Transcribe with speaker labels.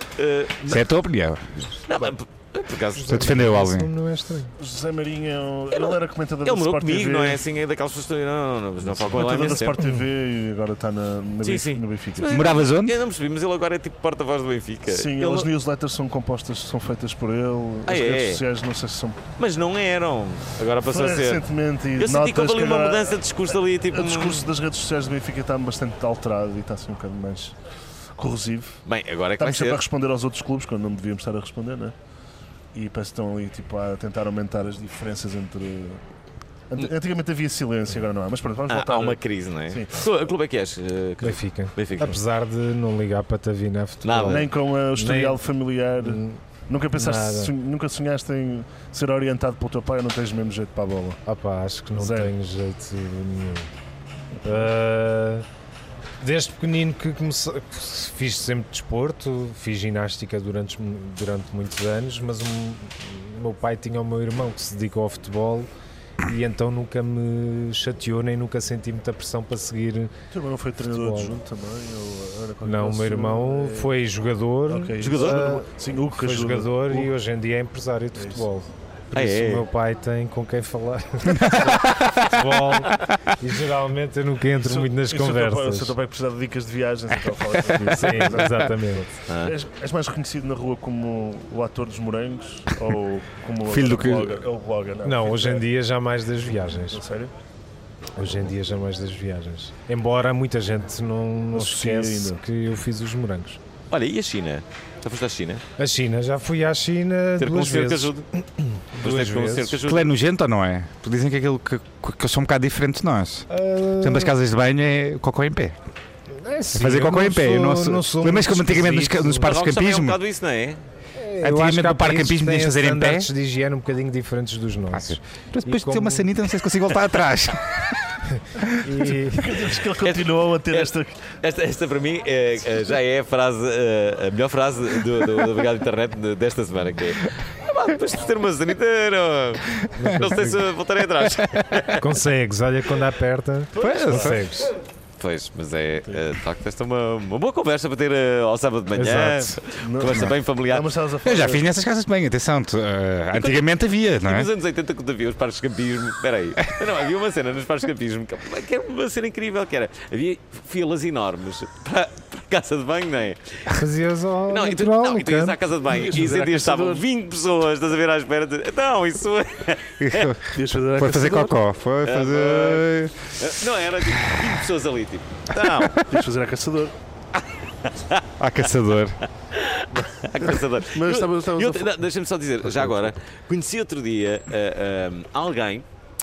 Speaker 1: Eh,
Speaker 2: Isso é a tua opinião.
Speaker 1: não, mas por por acaso.
Speaker 2: Tu defendeu
Speaker 3: Esse
Speaker 2: alguém.
Speaker 3: nome não é estranho.
Speaker 4: José Marinho é um... Ele era comentador
Speaker 1: Ele
Speaker 4: da
Speaker 1: morou
Speaker 4: Sport
Speaker 1: comigo,
Speaker 4: TV.
Speaker 1: não é assim? É daquelas pessoas que não, não, não, mas não falo com ele é há
Speaker 4: Comentador da
Speaker 1: imenso tempo.
Speaker 4: Sport TV e agora está na, na
Speaker 1: Sim,
Speaker 4: Benfica-
Speaker 1: sim.
Speaker 4: no Benfica.
Speaker 1: Mas-
Speaker 2: Moravas onde?
Speaker 1: Eu não percebi, mas ele agora é tipo porta-voz do Benfica.
Speaker 4: Sim,
Speaker 1: Ele
Speaker 4: as
Speaker 1: não-
Speaker 4: newsletters são compostas, são feitas por ele.
Speaker 1: Ah,
Speaker 4: As
Speaker 1: é?
Speaker 4: redes sociais não sei se são.
Speaker 1: Mas não eram. Agora passou
Speaker 4: Foi
Speaker 1: a ser.
Speaker 4: recentemente e
Speaker 1: Eu senti que
Speaker 4: notas
Speaker 1: houve ali uma
Speaker 4: agora
Speaker 1: mudança de discurso ali, tipo.
Speaker 4: O discurso das redes sociais do Benfica está bastante alterado e está assim um bocado mais corrosivo.
Speaker 1: hum, Bem, agora é que vai
Speaker 4: Estamos sempre a
Speaker 1: ser.
Speaker 4: responder aos outros clubes quando não devíamos estar a responder, não é? E parece que estão ali tipo, a tentar aumentar as diferenças entre. Ant- Antigamente havia silêncio, agora não há. Mas pronto, vamos
Speaker 1: Hum. Ah,
Speaker 4: voltar.
Speaker 1: há uma crise, não é?
Speaker 4: Sim.
Speaker 1: Tu, Que clube é que és? eh, que-
Speaker 3: Benfica.
Speaker 1: Benfica.
Speaker 3: Apesar de não ligar para Tavina futebol.
Speaker 1: Nada.
Speaker 4: Nem com eh, o historial
Speaker 3: Nem-
Speaker 4: familiar.
Speaker 3: Hum,
Speaker 4: Nunca pensaste,
Speaker 3: nada.
Speaker 4: sonho- nunca sonhaste em ser orientado pelo teu pai ou não tens o mesmo jeito para a bola?
Speaker 3: Opa, Ah acho que não
Speaker 4: Zero.
Speaker 3: tenho jeito nenhum. Ah, desde pequenino que comece- que fiz sempre desporto, fiz ginástica durante, durante muitos anos, mas um- o meu pai tinha o meu irmão que se dedicou ao futebol e então nunca me chateou nem nunca senti muita pressão para seguir.
Speaker 4: O teu irmão foi treinador
Speaker 3: Futebol.
Speaker 4: adjunto também? Ou era qualquer
Speaker 3: Não, o
Speaker 4: coisa assim?
Speaker 3: meu irmão
Speaker 4: É-
Speaker 3: foi jogador,
Speaker 4: Ok,
Speaker 1: Jogador?
Speaker 4: Ah, Sim, o que
Speaker 3: foi
Speaker 4: ajuda.
Speaker 3: jogador
Speaker 4: O-
Speaker 3: e hoje em dia é empresário de
Speaker 4: É isso.
Speaker 3: futebol. Por
Speaker 1: Ah,
Speaker 3: isso
Speaker 1: é?
Speaker 3: o meu pai tem com quem falar de futebol e geralmente eu nunca entro
Speaker 4: Isso-
Speaker 3: muito nas
Speaker 4: isso o teu pai-
Speaker 3: conversas.
Speaker 4: Se o teu pai precisar de dicas de viagens, então fala comigo.
Speaker 3: Sim, exatamente.
Speaker 4: És, és mais reconhecido na rua como o ator dos morangos ou como
Speaker 2: Filho do
Speaker 4: o
Speaker 2: que-
Speaker 4: blogger? É o blogger, não,
Speaker 3: Não,
Speaker 4: Filho
Speaker 3: hoje em
Speaker 4: da-
Speaker 3: dia já mais das viagens.
Speaker 4: A Sério?
Speaker 3: Hoje em dia já mais das viagens. Embora muita gente não, não se
Speaker 4: Associa
Speaker 3: esquece
Speaker 4: ainda.
Speaker 3: que eu fiz os morangos.
Speaker 1: Olha, e a China? Já foste à China?
Speaker 3: A China, já fui à China
Speaker 1: Ter com um
Speaker 3: duas
Speaker 1: senhor que
Speaker 3: vezes.
Speaker 1: ajude. Foste
Speaker 3: Duas
Speaker 1: ter com um senhor
Speaker 3: vezes.
Speaker 1: que ajude.
Speaker 2: Aquilo é nojento ou não é? Porque dizem que aquilo que, que eles são um bocado diferentes de nós. Por exemplo, as
Speaker 3: Ah,
Speaker 2: casas de banho é cocó em pé.
Speaker 3: é sim,
Speaker 2: Fazer
Speaker 3: eu
Speaker 2: cocó
Speaker 3: não
Speaker 2: em pé.
Speaker 3: sou-
Speaker 2: Não sou-
Speaker 3: não sou
Speaker 2: Lembras
Speaker 3: muito
Speaker 2: como antigamente nos ca-
Speaker 3: esquisito.
Speaker 2: nos parques-
Speaker 1: Marrocos também é um
Speaker 2: Parcampismo.
Speaker 1: bocado isso, não é?
Speaker 3: Eu acho que
Speaker 2: Antigamente
Speaker 3: há
Speaker 2: no parque
Speaker 3: países
Speaker 2: campismo
Speaker 3: que têm
Speaker 2: podias fazer em pé. Ah,
Speaker 3: standards de higiene um bocadinho diferentes dos nossos.
Speaker 2: Mas depois de
Speaker 3: E
Speaker 2: ter uma
Speaker 3: como-
Speaker 2: sanita, não sei se consigo voltar atrás.
Speaker 3: E-
Speaker 4: Diz que ele continuou a ter
Speaker 1: É-
Speaker 4: esta.
Speaker 1: Esta, esta para mim é- é- já é a, frase, eh, a melhor frase do, do, do Obrigado Internet de- desta semana. Que é, "Ah, pá, depois de ter uma sanita, não, não sei se voltarei atrás.
Speaker 3: Consegues, olha quando aperta. consegues.
Speaker 1: Pois, mas é, eh, de facto, esta é uma, uma boa conversa para ter eh, ao sábado de manhã.
Speaker 3: Exato.
Speaker 4: Não, é
Speaker 1: Conversa bem familiar.
Speaker 4: não, mas estavas a falar.
Speaker 2: Eu já fiz nessas casas de banho, atenção. tu, eh, antigamente havia, não
Speaker 1: E
Speaker 2: é?
Speaker 1: nos anos 80, quando havia os parques de campismo, peraí, não, havia uma cena nos parques de campismo que é que era uma cena incrível, que era, havia filas enormes para, para a casa de banho, não é?
Speaker 3: Fazias ao
Speaker 1: Não, e tu,
Speaker 3: natural,
Speaker 1: não,
Speaker 3: no
Speaker 1: e tu ias
Speaker 3: canto.
Speaker 1: à casa de banho e
Speaker 4: fazer à
Speaker 1: sentias estavam 20 pessoas, estás a ver à espera, de, não, isso é...
Speaker 4: Podias fazer a
Speaker 2: Foi fazer
Speaker 4: caçadora.
Speaker 2: cocó, foi fazer.
Speaker 1: Não, era tipo 20 pessoas ali, tipo, não,
Speaker 4: Podias fazer a caçador.
Speaker 2: Ah, caçador.
Speaker 1: a caçador.
Speaker 4: Mas estávamos- estávamos
Speaker 1: E
Speaker 4: a
Speaker 1: outra- não, Deixa-me só dizer, já agora, conheci outro dia ah, ah, alguém,